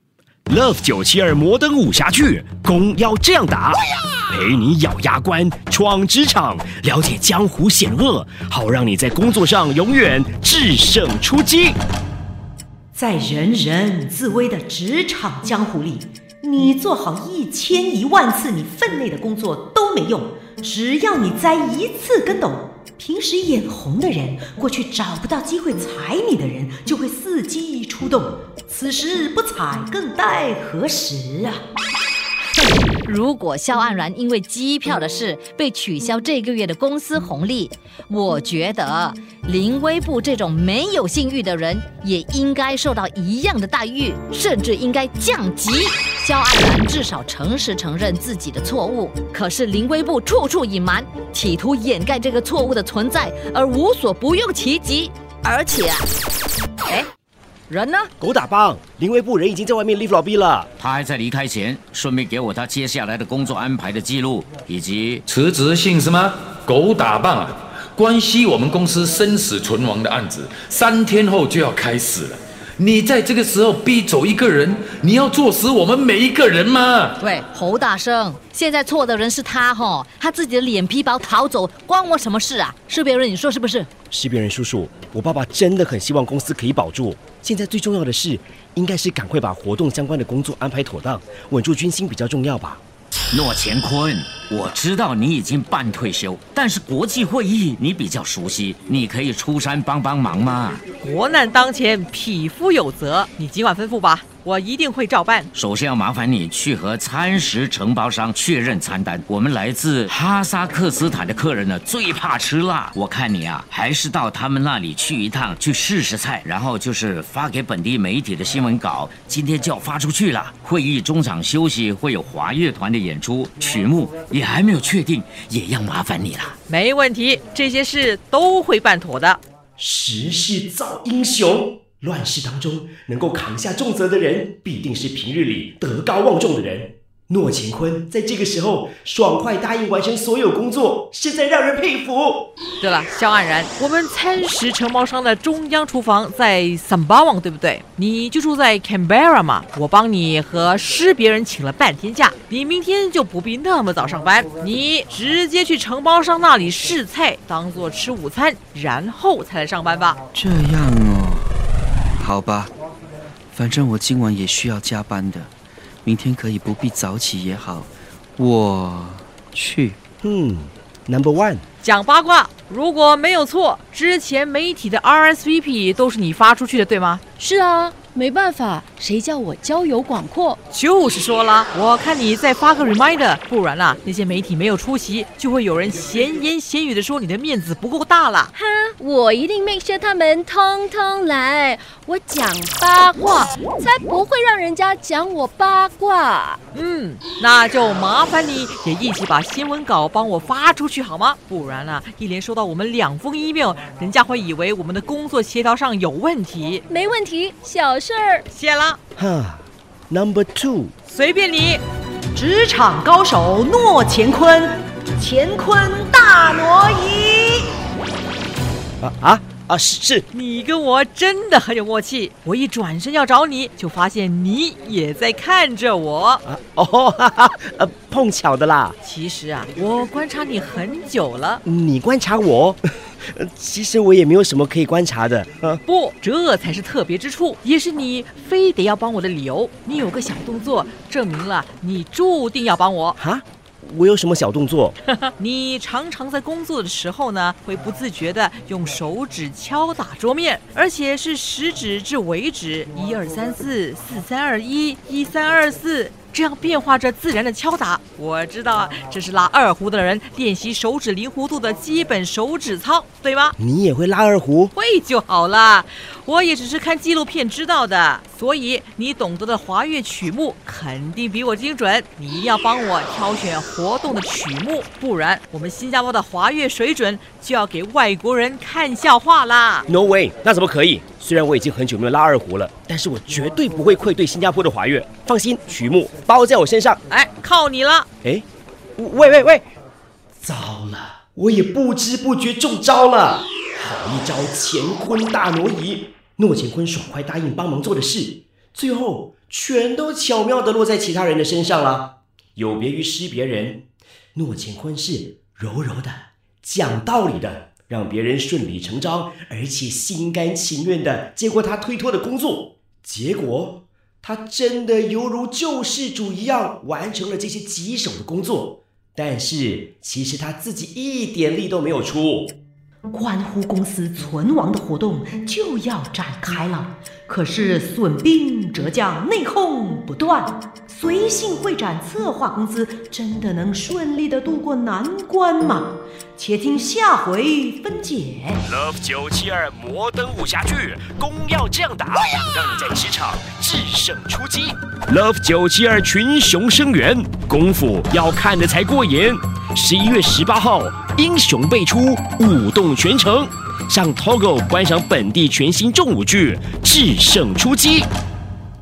Love 九七二摩登武侠剧，攻要这样打，陪你咬牙关，闯职场，了解江湖险恶，好让你在工作上永远制胜出击。在人人自危的职场江湖里，你做好一千一万次你分内的工作都没用，只要你栽一次跟斗，平时眼红的人，过去找不到机会踩你的人，就会伺机出动。此时不踩，更待何时啊？如果肖安然因为机票的事被取消这个月的公司红利，我觉得林威布这种没有信誉的人也应该受到一样的待遇，甚至应该降级。肖安然至少诚实承认自己的错误，可是林威布处处隐瞒，企图掩盖这个错误的存在，而无所不用其极。而且啊，哎，人呢？狗打棒，林威部人已经在外面 leave lobby 了。他还在离开前顺便给我他接下来的工作安排的记录，以及辞职信是吗？狗打棒啊！关系我们公司生死存亡的案子，三天后就要开始了。你在这个时候逼走一个人，你要坐死我们每一个人吗？喂，侯大生，现在错的人是他吼，他自己的脸皮薄逃走，关我什么事啊？是别人，你说是不是？是别人叔叔，我爸爸真的很希望公司可以保住。现在最重要的是，应该是赶快把活动相关的工作安排妥当，稳住军心比较重要吧。诺乾坤，我知道你已经半退休，但是国际会议你比较熟悉，你可以出山帮帮忙吗？国难当前，匹夫有责，你尽管吩咐吧，我一定会照办。首先要麻烦你去和餐食承包商确认餐单。我们来自哈萨克斯坦的客人呢，最怕吃辣。我看你啊，还是到他们那里去一趟，去试试菜，然后就是发给本地媒体的新闻稿，今天就要发出去了。会议中场休息会有华乐团的演出，曲目也还没有确定，也要麻烦你了。没问题，这些事都会办妥的。时势造英雄，乱世当中能够扛下重责的人，必定是平日里德高望重的人。诺乾坤在这个时候爽快答应完成所有工作，实在让人佩服。对了，肖安然，我们餐食承包商的中央厨房在桑巴旺，对不对？你就住在 Canberra 嘛，我帮你和师别人请了半天假，你明天就不必那么早上班，你直接去承包商那里试菜，当做吃午餐，然后才来上班吧。这样哦，好吧，反正我今晚也需要加班的，明天可以不必早起也好，我去。嗯，Number One，讲八卦，如果没有错，之前媒体的 RSVP 都是你发出去的，对吗？是啊，没办法，谁叫我交友广阔？就是说啦，我看你再发个 reminder，不然啊，那些媒体没有出席，就会有人闲言闲语的说你的面子不够大了。哈，我一定 make sure 他们通通来，我讲八卦，才不会让人家讲我八卦。嗯，那就麻烦你也一起把新闻稿帮我发出去好吗？不然啊，一连收到我们两封 email，人家会以为我们的工作协调上有问题。没问题，小事儿。写了，哈，Number Two，随便你。职场高手诺乾坤，乾坤大挪移。啊啊啊！是是，你跟我真的很有默契。我一转身要找你，就发现你也在看着我。啊哦，哈哈，呃，碰巧的啦。其实啊，我观察你很久了。你观察我，呃其实我也没有什么可以观察的。啊，不，这才是特别之处，也是你非得要帮我的理由。你有个小动作，证明了你注定要帮我。哈，我有什么小动作？你常常在工作的时候呢，会不自觉地用手指敲打桌面，而且是食指至尾指，一二三四，四三二一，一三二四。这样变化着自然的敲打，我知道啊，这是拉二胡的人练习手指灵活度的基本手指操，对吗？你也会拉二胡？会就好了。我也只是看纪录片知道的，所以你懂得的华乐曲目肯定比我精准。你一定要帮我挑选活动的曲目，不然我们新加坡的华乐水准就要给外国人看笑话啦。No way，那怎么可以？虽然我已经很久没有拉二胡了，但是我绝对不会愧对新加坡的华乐。放心，曲目包在我身上。哎，靠你了！哎，喂喂喂，糟了，我也不知不觉中招了。好一招乾坤大挪移，诺乾坤爽快答应帮忙做的事，最后全都巧妙地落在其他人的身上了。有别于施别人，诺乾坤是柔柔的、讲道理的，让别人顺理成章，而且心甘情愿地接过他推脱的工作。结果，他真的犹如救世主一样完成了这些棘手的工作，但是其实他自己一点力都没有出。关乎公司存亡的活动就要展开了，可是损兵折将，内讧不断。随性会展策划公司真的能顺利的度过难关吗？且听下回分解。Love 九七二摩登武侠剧，攻要这样打，让你在职场制胜出击。Love 九七二群雄生源，功夫要看的才过瘾。十一月十八号，英雄辈出，舞动全城。上 Togo 观赏本地全新重武剧《制胜出击》。